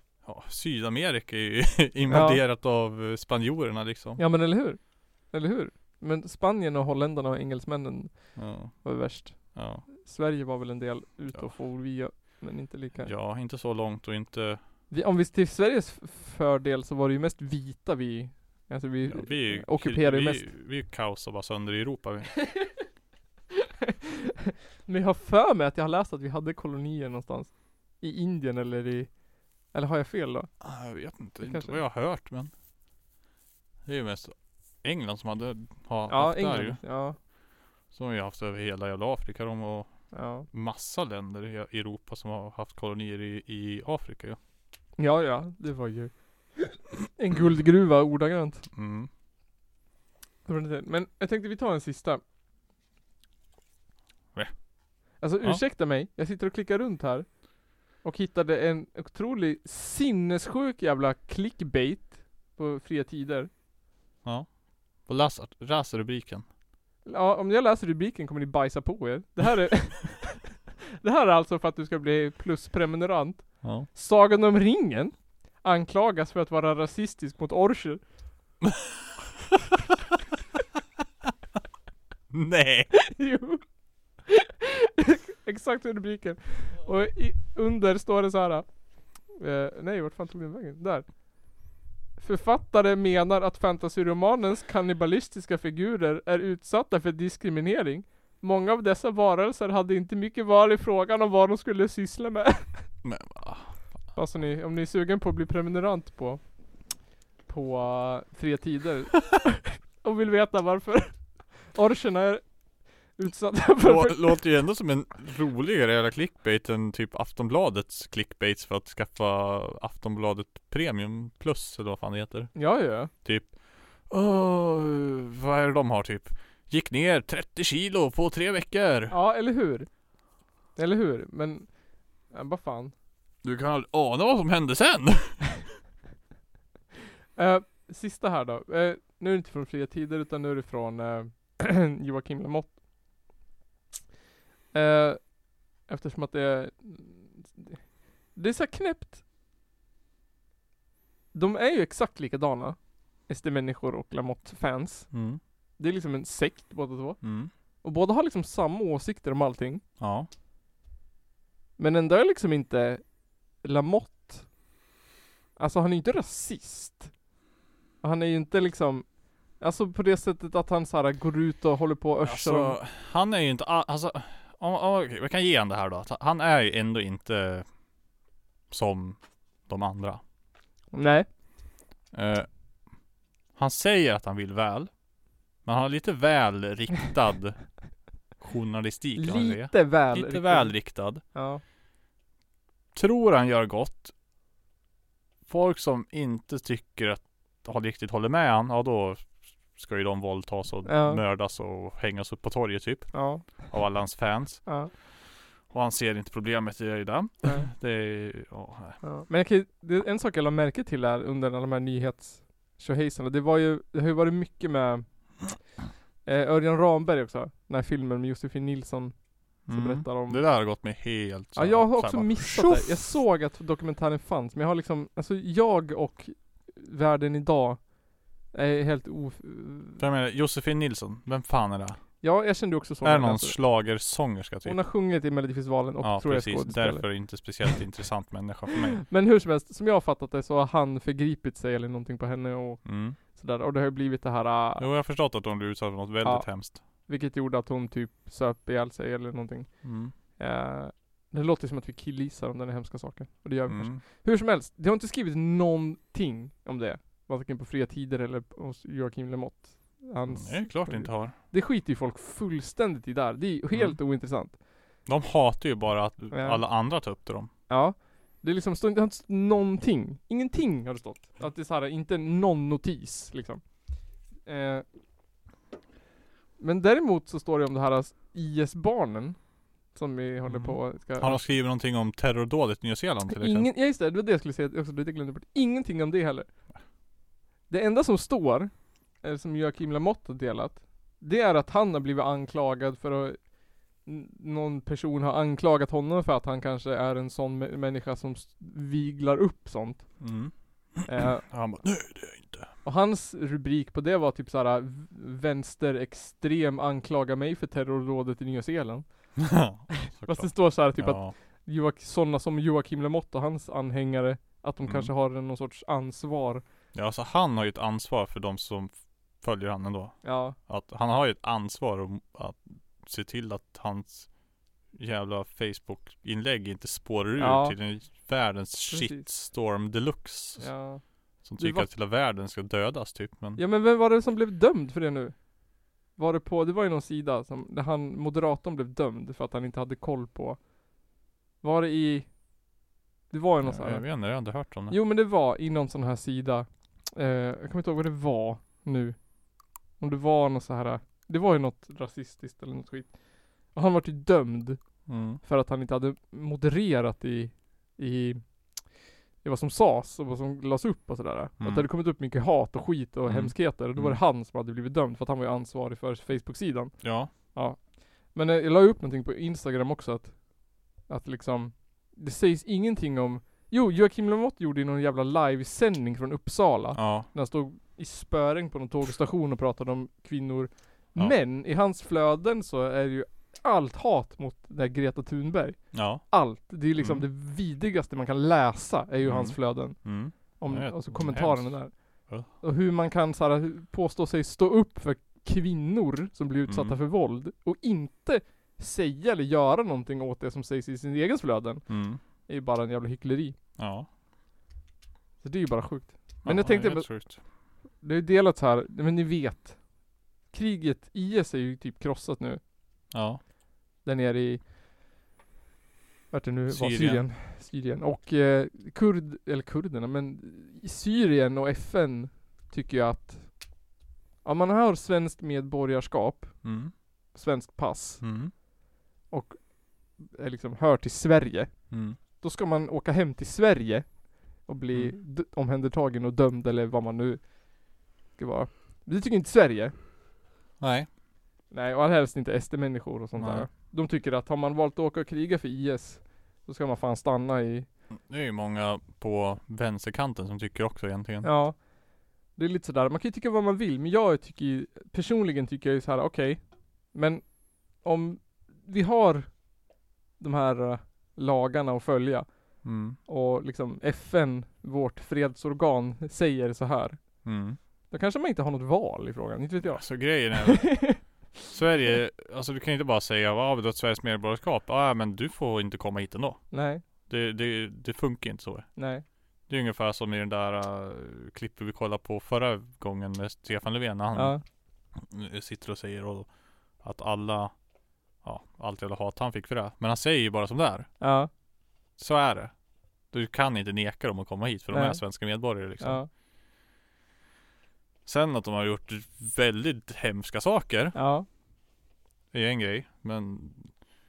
Ja, Sydamerika är ju invaderat av eh, spanjorerna liksom Ja men eller hur? Eller hur? Men Spanien och holländarna och engelsmännen Ja, var värst. ja. Sverige var väl en del ut Ja. och for via, men inte lika. ja inte så långt och inte Vi, om vi till Sveriges f- fördel så var det ju mest vita vi, alltså vi, Ja, vi är- ockuperar ju vi, mest. Vi är kaos och bara sönder i Europa. Vi. Men jag har för mig att jag har läst att vi hade kolonier någonstans. I Indien eller i, eller har jag fel då? Ah, Jag vet inte, Det inte kanske- vad jag har hört men. Det är ju mest England som hade ha, Ja, haft det här ju. England. Ja, Som har ju haft över hela jävla Afrika de och ja. massa länder i Europa som har haft kolonier i, i Afrika ju. Ja, ja, det var ju en guldgruva ordagrant. Mm. Men jag tänkte vi tar en sista. Va? Alltså Ja. ursäkta mig, jag sitter och klickar runt här. Och hittade en otrolig sinnessjuk jävla clickbait på fria tider. Och läs, läs rubriken. Ja, om jag läser rubriken kommer ni bajsa på er. Det här är... det här är alltså för att du ska bli plusprenumerant. Ja. Sagan om ringen anklagas för att vara rasistisk mot orcher. Nej! Jo. Exakt rubriken. Och i, under står det så här. Eh, nej, vart fan tog den vägen? Där. Författare menar att fantasyromanens kannibalistiska figurer är utsatta för diskriminering. Många av dessa varelser hade inte mycket val i frågan om vad de skulle syssla med. Men, ah, Alltså ni, om ni är sugen på att bli prenumerant på på eh, Fria Tider och vill veta varför orcherna är utsatta för lå- låter ju ändå som en roligare jävla clickbait än typ Aftonbladets clickbaits för att skaffa Aftonbladet Premium Plus eller vad fan det heter. Ja, ja. Typ Åh, vad är det de har typ? Gick ner 30 kilo på tre veckor. Ja, eller hur? Eller hur? Men, ja, vad fan. Du kan aldrig ana vad som hände sen. Eh, sista här då. Eh, nu är det inte från Fria Tider utan nu är det från eh, Joakim Lamotte. Eh, eftersom att det är... Det är så här knäppt. De är ju exakt likadana. SD-människor och Lamotte-fans. Mm. Det är liksom en sekt båda två. Mm. Och båda har liksom samma åsikter om allting. Ja. Men ändå är liksom inte Lamotte Alltså han är ju inte rasist. Och Han är ju inte liksom Alltså på det sättet att han så här, går ut och håller på och örsar om- Alltså, han är ju inte, a- alltså, om, om, okej, vi kan ge han det här då. Att Han är ju ändå inte som de andra. Nej. Eh, han säger att han vill väl. Men han har lite väl riktad journalistik kan man säga. Lite väl. Lite riktigt. väl riktad. Ja. Tror han gör gott. Folk som inte tycker att han riktigt håller med han, ja då ska ju de våldtas och Ja. mördas och hängas upp på torget typ. Ja. Av alla hans fans. Ja. Och han ser inte problemet i det. ja. Det är, ja, nej. Ja, men jag kan, ju- det, en sak jag la märke till här under alla de här nyhetstjohejsarna, det var ju, det har ju varit mycket med eh, Örjan Ramberg också, den här filmen med Josefin Nilsson som Mm. berättar om Det där har gått mig helt Ja, jag har så här också bara, missat tjoff! det. Jag såg att dokumentären fanns, men jag har liksom, alltså jag och världen idag är helt o... Vem är det? Josefin Nilsson? Vem fan är det? Ja, jag kände ju också så. är det men någon alltså, schlagersångerska typ? Hon har sjungit i Melodifestivalen och ja tror jag är precis, skådespelare. därför är det inte speciellt intressant människa för mig. Men hur som helst, som jag har fattat det så har han förgripit sig eller någonting på henne och Mm. sådär. Och det har ju blivit det här, ah, Jo jag har förstått att hon blev utsatt för något väldigt Ja. hemskt. vilket gjorde att hon typ söp ihjäl sig eller någonting. Mm. Eh, det låter som att vi killgissar om den här hemska saken. Och det gör vi kanske. Mm. Hur som helst, det har inte skrivits någonting om det. Varken på Fria Tider eller hos Joakim Lamotte. Hans, Det är klart inte har. Det skiter ju folk fullständigt i där. Det är ju Mm. helt ointressant. De hatar ju bara att alla andra tar upp till dem. Ja. Det är liksom, stå, det har inte stått någonting. Ingenting har det stått. Att det är så här, inte någon notis liksom. Eh, men däremot så står det om det här alltså, IS-barnen. Som vi håller Mm. på ska... Har de skrivit någonting om terrordådet i Nya Zeeland till exempel? Ingen, ja just det, det var det jag skulle säga också, det glömde jag bort. Ingenting om det heller. Det enda som står, eller som Joakim Lamotte har delat, det är att han har blivit anklagad för att n- någon person har anklagat honom för att han kanske är en sån mä- människa som s- viglar upp sånt. Mm. Eh, Han bara, nej det är jag inte. och hans rubrik på det var typ såhär "V- Vänsterextrem anklagar mig för terrorrådet i Nya Zeeland. Fast det Såklart. står såhär typ att Ja. Joak- sådana som Joakim Lamotte och hans anhängare att de Mm. kanske har någon sorts ansvar. ja, alltså han har ju ett ansvar för de som följer han ändå. Ja, Att han har ju ett ansvar om att se till att hans jävla Facebook-inlägg inte spårar ur Ja. till en världens Precis. shitstorm deluxe. ja. Som Det tycker var- att hela världen ska dödas typ. Men ja men vem var det som blev dömd för det nu? Var det på, det var ju någon sida som, där han, moderatorn blev dömd för att han inte hade koll på. Var det i, det var ju någon sån jag, jag här. vet inte, jag har inte hört om det. Jo men det var i någon sån här sida. Eh, jag kommer inte ihåg vad det var nu. Om det var någon så här. det var ju något rasistiskt eller något skit. Och han vart ju dömd Mm. För att han inte hade modererat i, i, i vad som sades och vad som lades upp och sådär. Att det Mm. hade kommit upp mycket hat och skit och Mm. hemskheter. Och då var det Mm. han som hade blivit dömd för att han var ju ansvarig för Facebook-sidan. Ja. Men eh, jag la ju upp någonting på Instagram också att, att liksom, det sägs ingenting om Jo, Joakim Lamotte gjorde ju någon jävla livesändning från Uppsala. Ja. När han stod i spöring på någon tågstation och pratade om kvinnor. Ja. Men i hans flöden så är ju allt hat mot den där Greta Thunberg Ja. allt. Det är liksom Mm. det vidrigaste man kan läsa är ju Mm. hans flöden. Mm. Om, Jag vet. alltså kommentarerna där. Hemskt. Ja. Och hur man kan så här, hur- påstå sig stå upp för kvinnor som blir utsatta Mm. för våld och inte säga eller göra någonting åt det som sägs i sin egen flöden. Mm. är ju bara en jävla hyckleri. Ja. Så det är ju bara sjukt. Men ja, jag tänkte det är helt sjukt. Det är ju delat så här, men ni vet. Kriget, IS är ju typ krossat nu. Ja. där nere i vart det nu var, Syrien. Syrien. Syrien. Och eh, kurd, eller kurderna, men i Syrien och FN tycker jag att om man har svenskt medborgarskap, Mm. svenskt pass Mm. och är liksom hör till Sverige, Mm. då ska man åka hem till Sverige och bli d- omhändertagen och dömd eller vad man nu ska vara. Det tycker inte Sverige. Nej. Nej, och helst inte SD-människor och sånt Nej. där. De tycker att har man valt att åka och kriga för IS, då ska man fan stanna i... Det är ju många på vänsterkanten som tycker också egentligen. Ja. Det är lite sådär, man kan ju tycka vad man vill, men jag tycker ju- personligen tycker jag ju så här: okej, men om vi har de här eh, lagarna att följa Mm. och liksom FN, vårt fredsorgan, säger så här. Mm. Då kanske man inte har något val i frågan, inte vet jag. Alltså grejen är väl- Sverige, alltså du kan inte bara säga vad har vi då ett svenskt medborgarskap? Ja ah, men du får inte komma hit ändå. Nej, Det, det, det funkar inte så. nej. Det är ungefär som i den där äh, klippet vi kollade på förra gången med Stefan Löfven när han Ja. sitter och säger och, att alla, ja allt jävla hat han fick för det. Men han säger ju bara som det är. Ja. Så är det. Du kan inte neka dem att komma hit för de Nej. är svenska medborgare liksom. Ja. Sen att de har gjort väldigt hemska saker Ja. är ju en grej. Men